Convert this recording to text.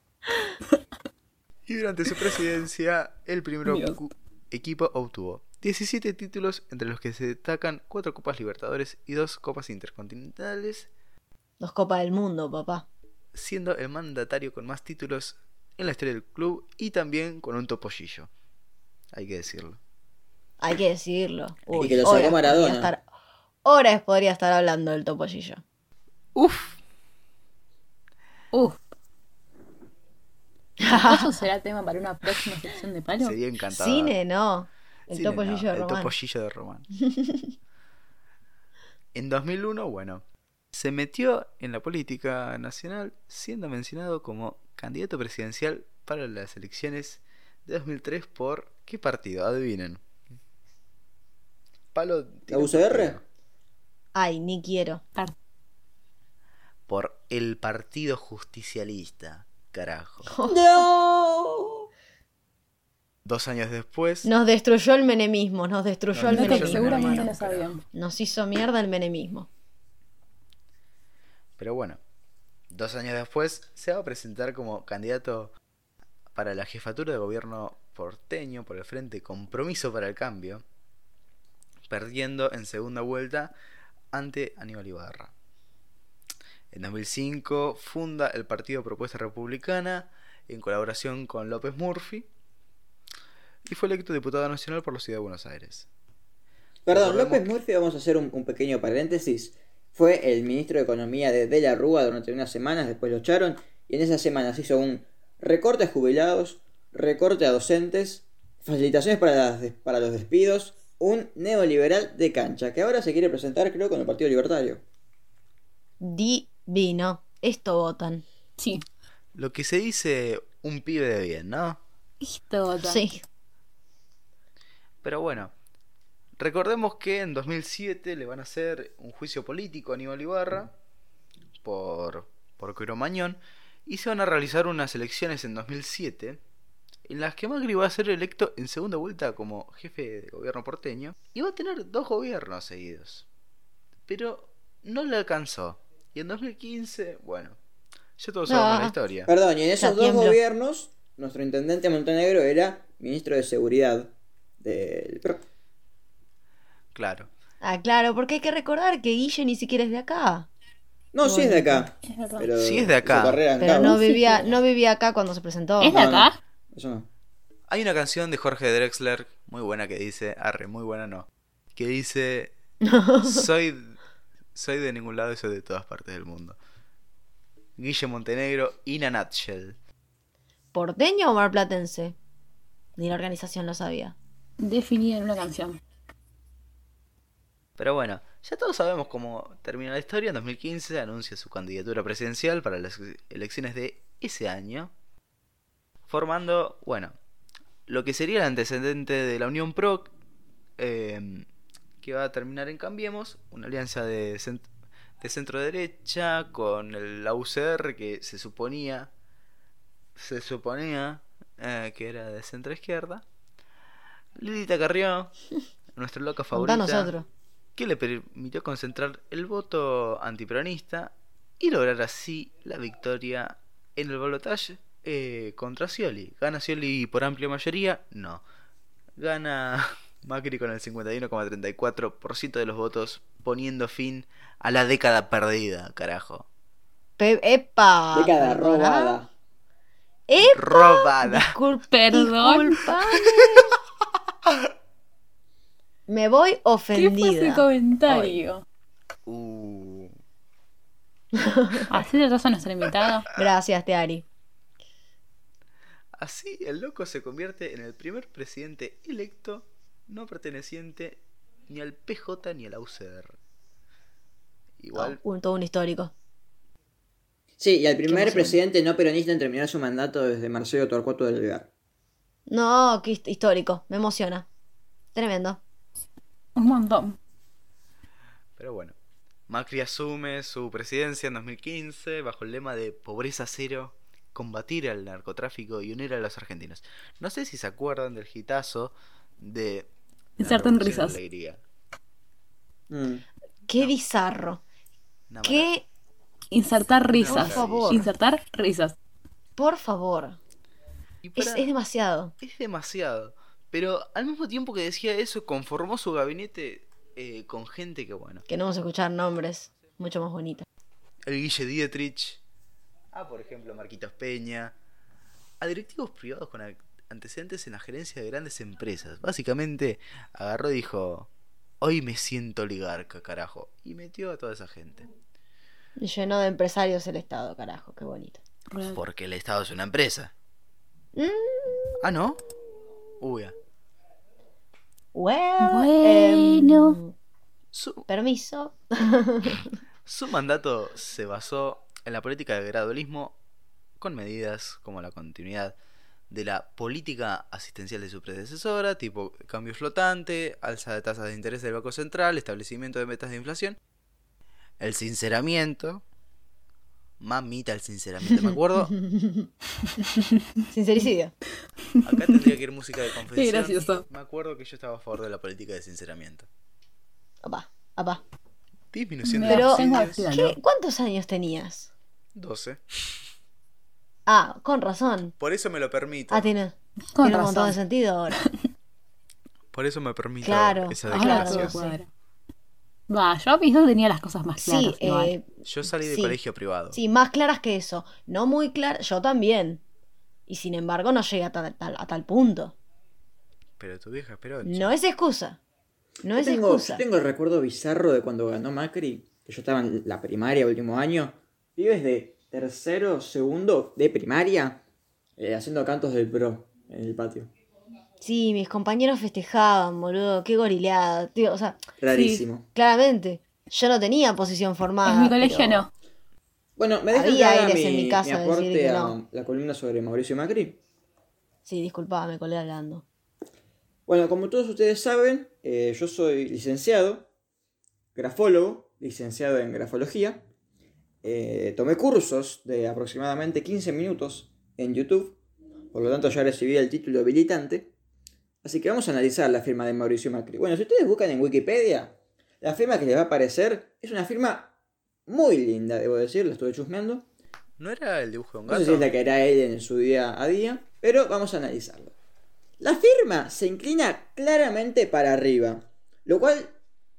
Y durante su presidencia, el primer Dios. cu- equipo obtuvo 17 títulos, entre los que se destacan 4 Copas Libertadores y 2 Copas Intercontinentales, Dos Copas del Mundo, papá. siendo el mandatario con más títulos en la historia del club y también con un topollillo. Hay que decirlo. Hay que decirlo. que lo sacó horas Maradona. podría estar- horas podría estar hablando del topollillo. ¡Uf! Uf. ¿Eso será tema para una próxima sección de palo? Sería encantador. Cine, no. El Cine, topollillo no, de El Román. topollillo de Román. en 2001, bueno, se metió en la política nacional siendo mencionado como candidato presidencial para las elecciones de 2003 por ¿qué partido? Adivinen. Palo tira un UCR? partido. Ay, ni quiero. Par- Por el Partido Justicialista, carajo. ¡No! Dos años después, Nos destruyó el menemismo, nos destruyó No, el no, Nota que yo menemismo. seguramente no. lo sabían. Nos hizo mierda el menemismo. Pero bueno, dos años después se va a presentar como candidato para la jefatura de gobierno porteño por el Frente Compromiso para el Cambio, perdiendo en segunda vuelta ante Aníbal Ibarra. En 2005 funda el Partido Propuesta Republicana en colaboración con López Murphy y fue electo diputado nacional por la Ciudad de Buenos Aires. Perdón, Recordemos- López Murphy, vamos a hacer un, un pequeño paréntesis. Fue el ministro de Economía de De la Rúa durante unas semanas, después lo echaron, y en esas semanas hizo un recorte a jubilados, recorte a docentes, facilitaciones para, las des- para los despidos, un neoliberal de cancha, que ahora se quiere presentar, creo, con el Partido Libertario. Divino. Esto votan. Sí. Lo que se dice un pibe de bien, ¿no? Esto Sí. Pero bueno, recordemos que en 2007 le van a hacer un juicio político a Aníbal Ibarra por, por Cromañón y se van a realizar unas elecciones en 2007 en las que Macri va a ser electo en segunda vuelta como jefe de gobierno porteño y va a tener dos gobiernos seguidos. Pero no le alcanzó. Y en 2015, bueno, ya todos No. sabemos la historia. Perdón, y en esos Ya, dos tiemblo. gobiernos, nuestro intendente Montenegro era ministro de Seguridad del PRO. Claro. Ah, claro, porque hay que recordar que Guille ni siquiera es de acá. No, sí es de acá. Es verdad. Pero Sí es de acá. Su carrera en Pero Cabo. no vivía, no vivía acá cuando se presentó. ¿Es de No, no. acá? Eso no. Hay una canción de Jorge Drexler, muy buena que dice, arre, muy buena no, que dice, soy, soy de ningún lado y soy de todas partes del mundo. Guille Montenegro, in a nutshell. ¿Porteño o marplatense? Ni la organización lo sabía. Definida en una canción. Pero bueno, ya todos sabemos cómo termina la historia. En 2015 anuncia su candidatura presidencial para las elecciones de ese año, formando, bueno, lo que sería el antecedente de la Unión Pro, eh, que va a terminar en Cambiemos, una alianza de, cent- de centro-derecha con el, la UCR que se suponía, se suponía eh, que era de centro-izquierda. Lilita Carrió, nuestra loca favorita Contá nosotros. que le permitió concentrar el voto antiperonista y lograr así la victoria en el balotaje eh, contra Scioli. ¿Gana Scioli por amplia mayoría? No. Gana Macri con el 51,34% de los votos, poniendo fin a la década perdida, carajo. Pe- ¡Epa! Década ¿Perdoná? robada. ¡Ep! Robada. Discul- Perdón. disculpame. Me voy ¿Qué fue ese ofendida. comentario? Uh, Así tratas a nuestra invitada. Gracias, Teari. Así el loco se convierte en el primer presidente electo no perteneciente ni al PJ ni a la UCR. Igual Un- todo un histórico. Sí, y el Qué primer emoción. presidente no peronista en terminar su mandato desde Marcelo Torcuato del Vivar. No, qué hist- histórico. Me emociona. Tremendo. Un montón. Pero bueno, Macri asume su presidencia en 2015 bajo el lema de pobreza cero, combatir al narcotráfico y unir a los argentinos. No sé si se acuerdan del hitazo de... la Inserten Revolución de risas. la Alegría. Mm. Qué bizarro. Una maravilla. Qué, Insertar risas. por favor. Insertar risas. Por favor. Y Es, para- es demasiado. es demasiado. Pero al mismo tiempo que decía eso, conformó su gabinete eh, con gente que, bueno, Que no vamos a escuchar nombres. Mucho más bonita. el Guille Dietrich, a por ejemplo Marquitos Peña, a directivos privados con ac- antecedentes en la gerencia de grandes empresas. Básicamente agarró y dijo, hoy me siento oligarca, carajo, y metió a toda esa gente. Llenó de empresarios el Estado, carajo. Qué bonito. Real. Porque el Estado es una empresa. Mm, Ah, ¿no? Uy, ah. well, Bueno. em, su, permiso. su mandato se basó en la política de gradualismo con medidas como la continuidad de la política asistencial de su predecesora, tipo cambio flotante, alza de tasas de interés del Banco Central, establecimiento de metas de inflación, el sinceramiento, mamita el sinceramiento, me acuerdo, Sincericidio. acá tendría que ir música de confesión, Qué gracioso. me acuerdo que yo estaba a favor de la política de sinceramiento. Papá, papá. Disminución de Me Pero- abstengo homicidios, al ¿Qué- final. ¿Cuántos años tenías? 12. Ah, con razón. Por eso me lo permito. Ah, tiene, Con tiene un montón de razón. sentido ahora. Por eso me permito Claro, esa ahora Ahora declaración. todo Gracias. cuadra. Va, yo a mis dos tenía las cosas más claras. Sí, igual. eh, Yo salí de Sí. colegio privado. sí, más claras que eso. No muy claras, yo también. Y sin embargo no llegué a tal, tal- a tal punto. Pero tu vieja esperó. No es excusa. No Yo es tengo, excusa. yo tengo el recuerdo bizarro de cuando ganó Macri, que yo estaba en la primaria, último año. Vives de tercero, segundo de primaria, eh, haciendo cantos del pro en el patio. Sí, mis compañeros festejaban, boludo. Qué gorileada, tío. O sea, Rarísimo. claramente. Yo no tenía posición formada. en mi colegio pero- no. Bueno, me dejan que Había haga aires mi, en mi mi casa de decir aporte que a no. la columna sobre Mauricio Macri. Sí, disculpame, me colé hablando. Bueno, como todos ustedes saben, eh, yo soy licenciado, grafólogo, licenciado en grafología. Eh, tomé cursos de aproximadamente 15 minutos en YouTube, por lo tanto ya recibí el título habilitante. Así que vamos a analizar la firma de Mauricio Macri. Bueno, si ustedes buscan en Wikipedia, la firma que les va a aparecer es una firma muy linda, debo decir, la estuve chusmeando. ¿No era el dibujo de un No gato? sé si es la que hará él en su día a día, pero vamos a analizarlo. La firma se inclina claramente para arriba, lo cual